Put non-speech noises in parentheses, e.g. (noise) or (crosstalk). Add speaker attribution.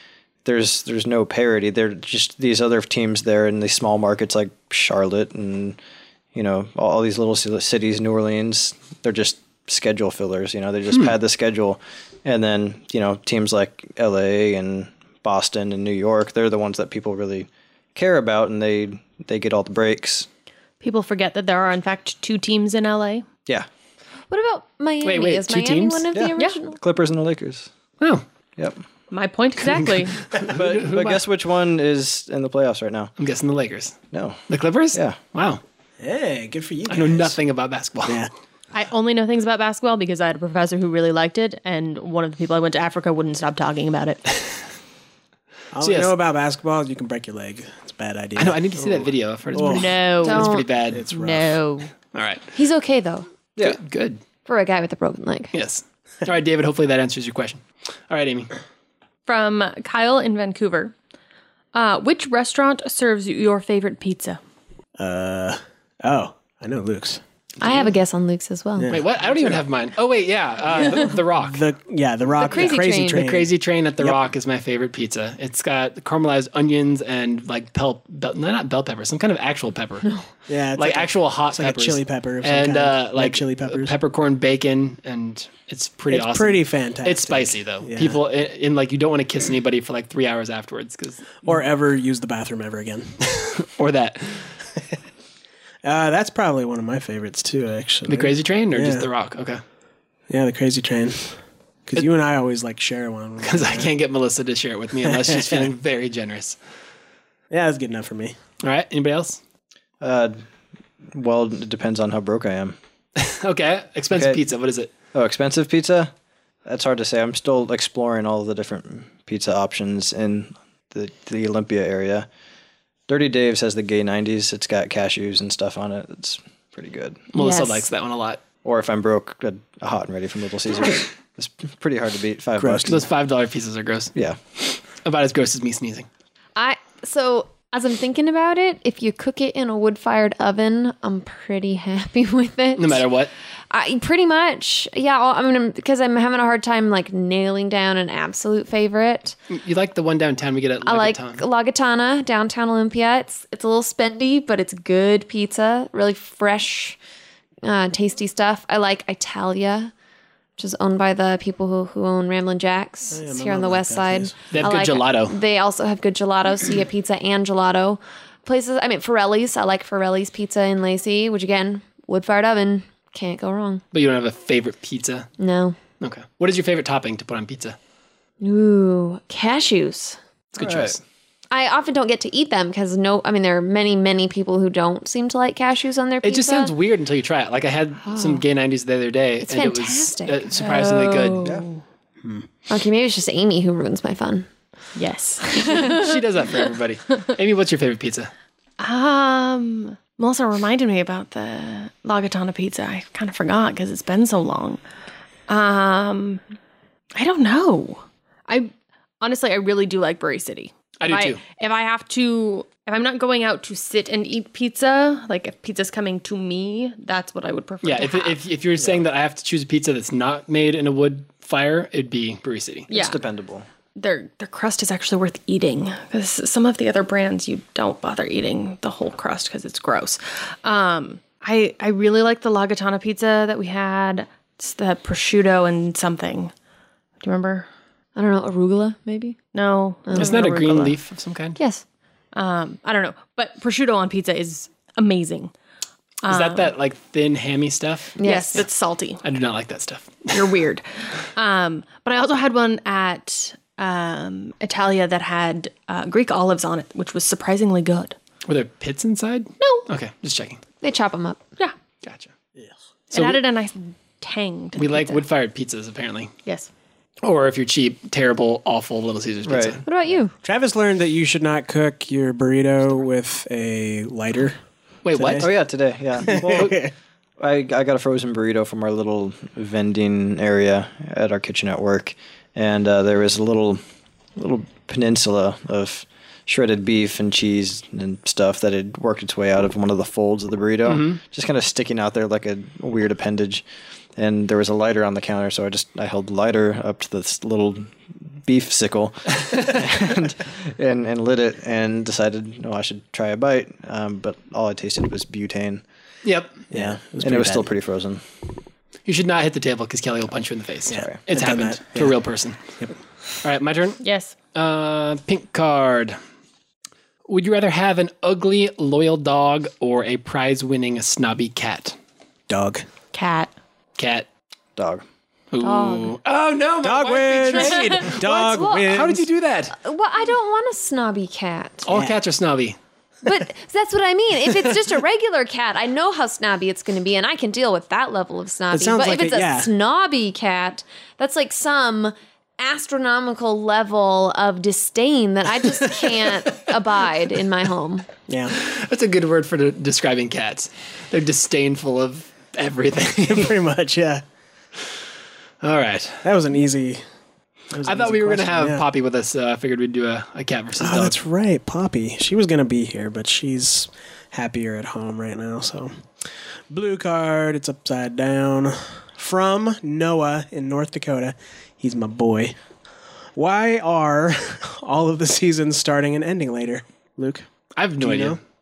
Speaker 1: There's there's no parity. They're just these other teams there in these small markets like Charlotte and you know all, all these little ci- cities, New Orleans. They're just schedule fillers. You know they just pad the schedule, and then you know teams like LA and Boston and New York. They're the ones that people really care about, and they they get all the breaks.
Speaker 2: People forget that there are, in fact, two teams in LA.
Speaker 1: Yeah,
Speaker 3: what about miami
Speaker 4: Wait, wait,
Speaker 3: is
Speaker 4: two
Speaker 3: miami
Speaker 4: teams?
Speaker 3: one of
Speaker 1: Yeah.
Speaker 3: the
Speaker 1: Yeah.
Speaker 3: original
Speaker 1: Clippers and the Lakers.
Speaker 4: Oh,
Speaker 1: Yep.
Speaker 4: (laughs)
Speaker 2: My point exactly.
Speaker 1: But, but guess which one is in the playoffs right now?
Speaker 4: I'm guessing the Lakers.
Speaker 1: No.
Speaker 4: The Clippers?
Speaker 1: Yeah.
Speaker 4: Wow.
Speaker 5: Hey, good for you.
Speaker 4: I know
Speaker 5: guys.
Speaker 4: nothing about basketball.
Speaker 5: Yeah.
Speaker 2: I only know things about basketball because I had a professor who really liked it, and one of the people I went to Africa wouldn't stop talking about it.
Speaker 4: (laughs)
Speaker 5: All
Speaker 4: So
Speaker 5: I
Speaker 4: yes.
Speaker 5: know about basketball is you can break your leg. It's a bad
Speaker 4: (laughs)
Speaker 5: idea.
Speaker 4: I know. I need to see that video. I've heard it's pretty,
Speaker 2: Oh. No,
Speaker 4: it's
Speaker 3: Don't.
Speaker 4: pretty bad.
Speaker 5: It's rough.
Speaker 2: no.
Speaker 4: All right.
Speaker 3: He's okay though
Speaker 4: Yeah. Good. good.
Speaker 3: for a guy with a broken leg.
Speaker 4: Yes. All right, David. Hopefully that answers your question. All right, Amy.
Speaker 2: From Kyle in Vancouver. Uh, which restaurant serves your favorite pizza?
Speaker 5: Uh, oh, I know Luke's.
Speaker 3: I have a guess on Luke's as well.
Speaker 4: Wait, what? I don't even have mine. Oh wait, yeah. Uh, the, the Rock.
Speaker 5: The yeah, the Rock, the
Speaker 3: Crazy
Speaker 5: Crazy,
Speaker 3: Train.
Speaker 5: Train.
Speaker 3: The
Speaker 4: Crazy Train at the Rock is my favorite pizza. It's got caramelized onions and like bell, bell no, not bell pepper, some kind of actual pepper.
Speaker 5: Yeah, (laughs) it's
Speaker 4: like,
Speaker 5: like a-
Speaker 4: actual hot
Speaker 5: it's like a
Speaker 4: peppers.
Speaker 5: chili pepper of some
Speaker 4: and
Speaker 5: kind,
Speaker 4: uh,
Speaker 5: red
Speaker 4: like
Speaker 5: chili peppers.
Speaker 4: peppercorn bacon, and it's pretty
Speaker 5: It's
Speaker 4: awesome.
Speaker 5: pretty fantastic.
Speaker 4: It's spicy though.
Speaker 5: Yeah.
Speaker 4: People in, in like you don't want to kiss anybody for like three hours afterwards because
Speaker 5: or ever use the bathroom ever again. (laughs)
Speaker 4: or that
Speaker 5: Uh, that's probably one of my favorites too, actually.
Speaker 4: the Crazy Train or just
Speaker 5: Yeah.
Speaker 4: the Rock. Okay,
Speaker 5: yeah, the Crazy Train. Because you and I always like
Speaker 4: (laughs)
Speaker 5: share one.
Speaker 4: because I can't get Melissa to share it with me unless
Speaker 5: (laughs)
Speaker 4: she's feeling very generous.
Speaker 5: Yeah, that's good enough for me.
Speaker 4: All right, anybody else?
Speaker 1: Uh, well, it depends on how broke I am.
Speaker 4: Okay, expensive
Speaker 1: Okay.
Speaker 4: pizza. What is it?
Speaker 1: Oh, expensive pizza? That's hard to say. I'm still exploring all the different pizza options in the the Olympia area. Dirty Dave's has the gay 90s. It's got cashews and stuff on it. It's pretty good.
Speaker 4: Melissa
Speaker 2: Yes.
Speaker 4: likes that one a lot.
Speaker 1: Or if I'm broke, a, a hot and ready from Little Caesars. it's pretty hard to beat. Five
Speaker 5: Gross.
Speaker 1: bucks.
Speaker 4: Those five dollar pieces are gross.
Speaker 1: Yeah.
Speaker 4: About as gross as me sneezing.
Speaker 3: I so as I'm thinking about it, if you cook it in a wood fired oven, I'm pretty (laughs) happy with it.
Speaker 4: No matter what.
Speaker 3: I pretty much yeah. I'll- I mean, because I'm having a hard time like nailing down an absolute favorite.
Speaker 4: You like the one downtown we get at
Speaker 3: I like
Speaker 4: Legaton.
Speaker 3: Lagatana, downtown Olympia. It's it's a little spendy, but it's good pizza. Really fresh, uh, tasty stuff. I like Italia, which is owned by the people who, who own Ramblin' Jack's.
Speaker 5: Oh, yeah,
Speaker 3: it's
Speaker 5: my
Speaker 3: here on
Speaker 5: mom
Speaker 3: the
Speaker 5: liked
Speaker 3: west
Speaker 5: that
Speaker 3: side.
Speaker 5: place.
Speaker 4: They have
Speaker 3: I
Speaker 4: good gelato.
Speaker 3: They also have good gelato, so you get pizza and gelato. Places, I mean, Ferrelli's. I like Ferrelli's Pizza in Lacey, which again, wood fired oven. Can't go wrong.
Speaker 4: But you don't have a favorite pizza.
Speaker 3: No.
Speaker 4: Okay. What is your favorite topping to put on pizza?
Speaker 3: Ooh, cashews.
Speaker 4: It's a good
Speaker 1: All right.
Speaker 4: choice.
Speaker 3: I often don't get to eat them because no, I mean there are many, many people who don't seem to like cashews on their
Speaker 4: It
Speaker 3: pizza. Oh.
Speaker 4: just sounds weird until you try it. Like I had some gay 90s the other day
Speaker 3: It's
Speaker 4: and it was uh,
Speaker 3: fantastic.
Speaker 4: surprisingly good.
Speaker 2: Oh,
Speaker 3: okay. Maybe it's just Amy who ruins my fun.
Speaker 2: Yes.
Speaker 3: Oh.
Speaker 4: She does that for
Speaker 3: (laughs)
Speaker 4: everybody. Amy, what's your favorite pizza?
Speaker 2: um, Melissa reminded me about the Lagatana pizza. I kind of forgot because it's been so long. Um, I don't know. I honestly, I really do like Bury City.
Speaker 4: I do
Speaker 2: if
Speaker 4: too.
Speaker 2: If I have to, if I'm not going out to sit and eat pizza, like if pizza's coming to me, that's what I would prefer.
Speaker 4: Yeah,
Speaker 2: to
Speaker 4: if,
Speaker 2: have.
Speaker 4: if, if you're saying that I have to choose a pizza that's not made in a wood fire, it'd be Brewery City.
Speaker 2: yeah.
Speaker 1: It's dependable.
Speaker 2: their their crust is actually worth eating because some of the other brands you don't bother eating the whole crust because it's gross. Um, I I really like the Lagatana pizza that we had. It's the prosciutto and something. Do you remember?
Speaker 3: I don't know arugula maybe.
Speaker 2: No,
Speaker 4: Isn't that a green leaf of some kind?
Speaker 3: Yes,
Speaker 2: Um, I don't know, but prosciutto on pizza is amazing.
Speaker 4: Is
Speaker 3: Uh.
Speaker 4: that that like thin hammy stuff?
Speaker 2: Yes, it's salty.
Speaker 4: I do not like that stuff.
Speaker 2: You're weird. Um, but I also had one at um, Italia that had uh, Greek olives on it, which was surprisingly good.
Speaker 4: Were there pits inside?
Speaker 2: No,
Speaker 4: Okay, just checking.
Speaker 3: they chop them up.
Speaker 2: yeah,
Speaker 4: Gotcha.
Speaker 2: it added a nice tang to
Speaker 4: We
Speaker 2: the
Speaker 4: like
Speaker 2: pizza.
Speaker 4: wood fired pizzas apparently.
Speaker 2: Yes.
Speaker 4: Or if you're cheap, terrible, awful Little Caesars pizza.
Speaker 1: Right.
Speaker 3: What about you?
Speaker 5: Travis learned that you should not cook your burrito with a lighter.
Speaker 4: Wait, what?
Speaker 1: Oh, yeah, today. Yeah. Well, I, I got a frozen burrito from our little vending area at our kitchen at work. And uh, there was a little, little peninsula of shredded beef and cheese and stuff that had worked its way out of one of the folds of the burrito, just kind of sticking out there like a weird appendage. And there was a lighter on the counter, so I just I held the lighter up to this little beef sickle and, and and lit it and decided no I should try a bite um, but all I tasted was butane
Speaker 4: Yep.
Speaker 5: Yeah, it was
Speaker 1: and it was
Speaker 5: bad.
Speaker 1: still pretty frozen
Speaker 4: You should not hit the table because Kelly will punch you in the face.
Speaker 5: Yeah.
Speaker 4: It's
Speaker 5: I've done
Speaker 4: happened
Speaker 5: that.
Speaker 4: to a real person.
Speaker 5: Yep.
Speaker 4: All right, my turn.
Speaker 2: Yes.
Speaker 4: Uh, pink card. Would you rather have an ugly, loyal dog or a prize winning, snobby cat?
Speaker 5: Dog.
Speaker 2: Cat.
Speaker 4: Cat.
Speaker 1: dog
Speaker 4: Ooh. Oh, no. My
Speaker 5: Dog
Speaker 4: wife
Speaker 5: wins. (laughs)
Speaker 4: betrayed.
Speaker 5: Dog
Speaker 3: What?
Speaker 5: wins.
Speaker 4: How did you do that?
Speaker 2: Uh,
Speaker 3: Well, I don't want a snobby cat,
Speaker 4: All cats are snobby.
Speaker 3: but that's what I mean. If it's just a regular cat, I know how snobby it's going to be, and I can deal with that level of snobby.
Speaker 5: sounds
Speaker 3: But
Speaker 5: like
Speaker 3: if it's
Speaker 5: a-
Speaker 3: a,
Speaker 5: yeah.
Speaker 3: snobby cat, that's like some astronomical level of disdain that I just
Speaker 5: (laughs)
Speaker 3: can't abide in my home.
Speaker 5: Yeah,
Speaker 4: That's a good word for de- describing cats. They're disdainful of everything. (laughs)
Speaker 5: pretty much. Yeah,
Speaker 4: All right.
Speaker 5: that was an easy. that was
Speaker 4: I
Speaker 5: an
Speaker 4: thought
Speaker 5: easy
Speaker 4: we were going to
Speaker 5: question,
Speaker 4: have
Speaker 5: yeah.
Speaker 4: Poppy with us, so I figured we'd do a, a cat versus
Speaker 5: Oh,
Speaker 4: dog.
Speaker 5: that's right, Poppy. She was gonna be here, but she's happier at home right now. So, blue card. It's upside down. From Noah in North Dakota. He's my boy. Why are (laughs) all of the seasons starting and ending later, Luke?
Speaker 4: I have no
Speaker 5: you
Speaker 4: idea.
Speaker 5: know?